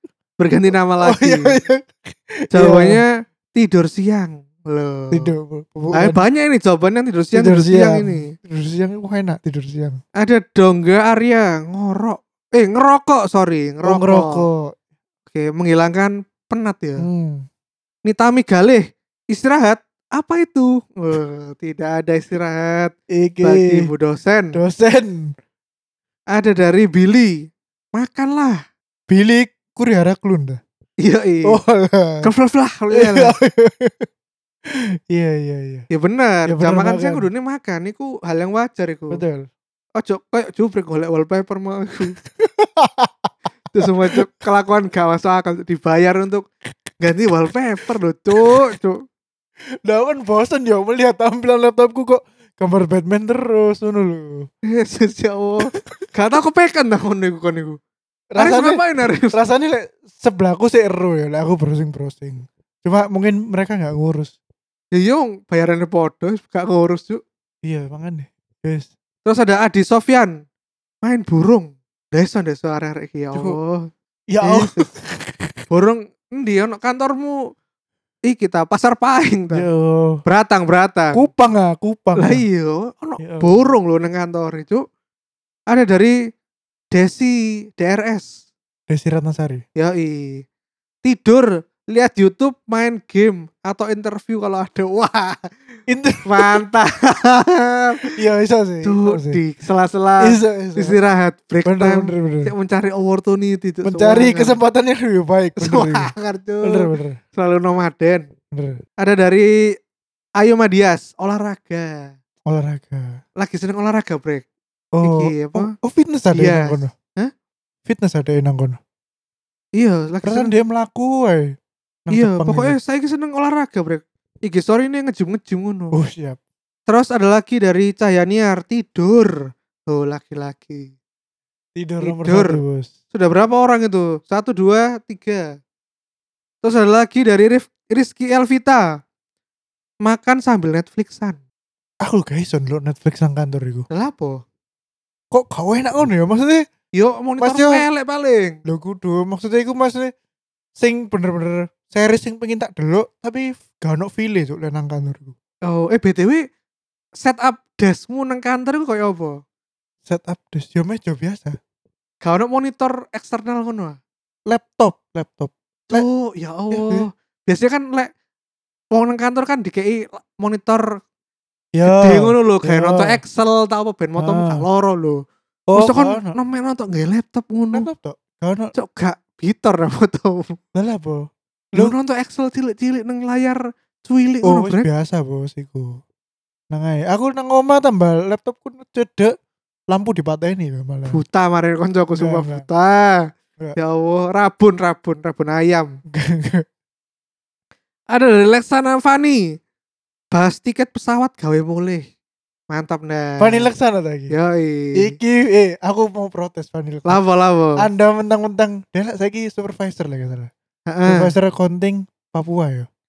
berganti nama Oh lagi. iya iya. Jawabannya tidur siang. Loh. Tidur. bu- bu- Ah, banyak ini jawaban yang tidur siang, tidur, Tidur siang. siang. ini. Tidur siang aku enak tidur siang. Ada Dongga Arya ngorok. Eh, ngerokok, sorry, ngerokok. Rokok. Rokok. Oke, menghilangkan penat ya. Hmm. Nitami Galih, istirahat. Apa itu? Wah, tidak ada istirahat bagi Iki Bu dosen. dosen. Ada dari Billy. Makanlah. Bilik Kurihara Klunda. Iya, iya. Oh lah. Keflaflah. Iya Iya, iya iya. iya. ya bener. Ya Jam bener makan siang makan. kudune makan iku hal yang wajar iku. Betul. Ojo koyo jubrek golek wallpaper mau iku. Itu semua cuk kelakuan gak masuk akal dibayar untuk ganti wallpaper loh cuk, cuk. Nah kan bosen ya melihat tampilan laptopku kok gambar Batman terus ngono lho. Yesus ya Allah. Gak tau kepekan ta ngono iku kon iku. Arif Rasanya ngapain Arif? rasanya lek sebelahku sih ero ya lek aku browsing-browsing. Cuma mungkin mereka nggak ngurus. Ya yo bayarannya podo gak ngurus cuk. Iya, makanya. Yes. Terus ada Adi Sofyan. Main burung. Desa desa arek-arek iki ya Cuk. Allah. Iya, Ya Allah. Yesus. Borong endi ya, ono kantormu? Ih kita pasar paing Ya. ta. Yo. Beratang beratang. Kupang ah, kupang. Lah ah. iya, ono Ya Allah. borong lho nang kantor itu. Ada dari Desi DRS. Desi Ratnasari. Yoi. Tidur, lihat YouTube, main game atau interview kalau ada. Wah, Itu mantap. ya bisa sih. Tuh, bisa sih. di sela-sela Bisa, bisa. istirahat break Bener, time bener, bener. cek mencari opportunity itu. Mencari Semangat. kesempatan yang lebih baik. Bener, Semangat, Cuk. bener, bener, Selalu nomaden. bener. Ada dari Ayo Madias, olahraga. Olahraga. Lagi seneng olahraga, Brek. Oh, Iki apa? oh, oh, fitness ada Iya. yang kono. Hah? Fitness ada yang kono. Iya, lagi Perasaan seneng. dia melaku, woy. Nang Iya, Jepang ya. pokoknya itu. saya iki seneng olahraga, Brek. Iki story ini ngejum-ngejum ngono. Oh siap. Terus ada lagi dari Cahyaniar tidur. Tuh laki-laki. Tidur, nomor Tidur. satu bos. Sudah berapa orang itu? Satu, dua, tiga. Terus ada lagi dari Rif, Rizky Elvita. Makan sambil Netflixan. Aku guys, on lo Netflix nang kantor iku. Lah apa? Kok kau enak ngono ya maksudnya? Yo monitor Mas Yo. elek paling. Lho kudu maksudnya iku maksudnya sing bener-bener series sing pengen tak delok tapi gak ono feel cuk lek nang kantor iku. Oh, eh BTW setup deskmu nang kantor iku koyo apa? Setup desk yo meh yo biasa. Gak ono monitor eksternal ngono. ah? Laptop, laptop. Lek- Eh, Oh, ya Allah. Biasanya kan lek wong nang kantor kan dikei monitor Ya. gede ngono lho, kayak iya. nonton Excel tak apa ben moto Ah. muka loro lho. Oh, Wis gak kan ono. nemen nonton nggae laptop ngono. laptop tok. Gak ono. Cok gak bitor ra moto. Lah lah, po. Lho Lho. nonton Excel cilik-cilik nang layar cuilik Oh, ngono, wis Brek. biasa bos iku. Nang ae. Aku nang omah tambah laptopku cedek lampu dipateni ya malah. Buta mare koncoku sumpah Enggak, buta. Enggak. Ya Allah, rabun rabun rabun ayam. Enggak, Ada dari Lexana Fani. Bahas tiket pesawat gawe mulih. Mantap nah. enggak. Fanny Laksana lagi. Yoi. Iki eh aku mau protes Fanny Laksana. Lapo lapo. Anda mentang-mentang Delak saya ki supervisor lah salah. Heeh. Supervisor accounting Papua ya.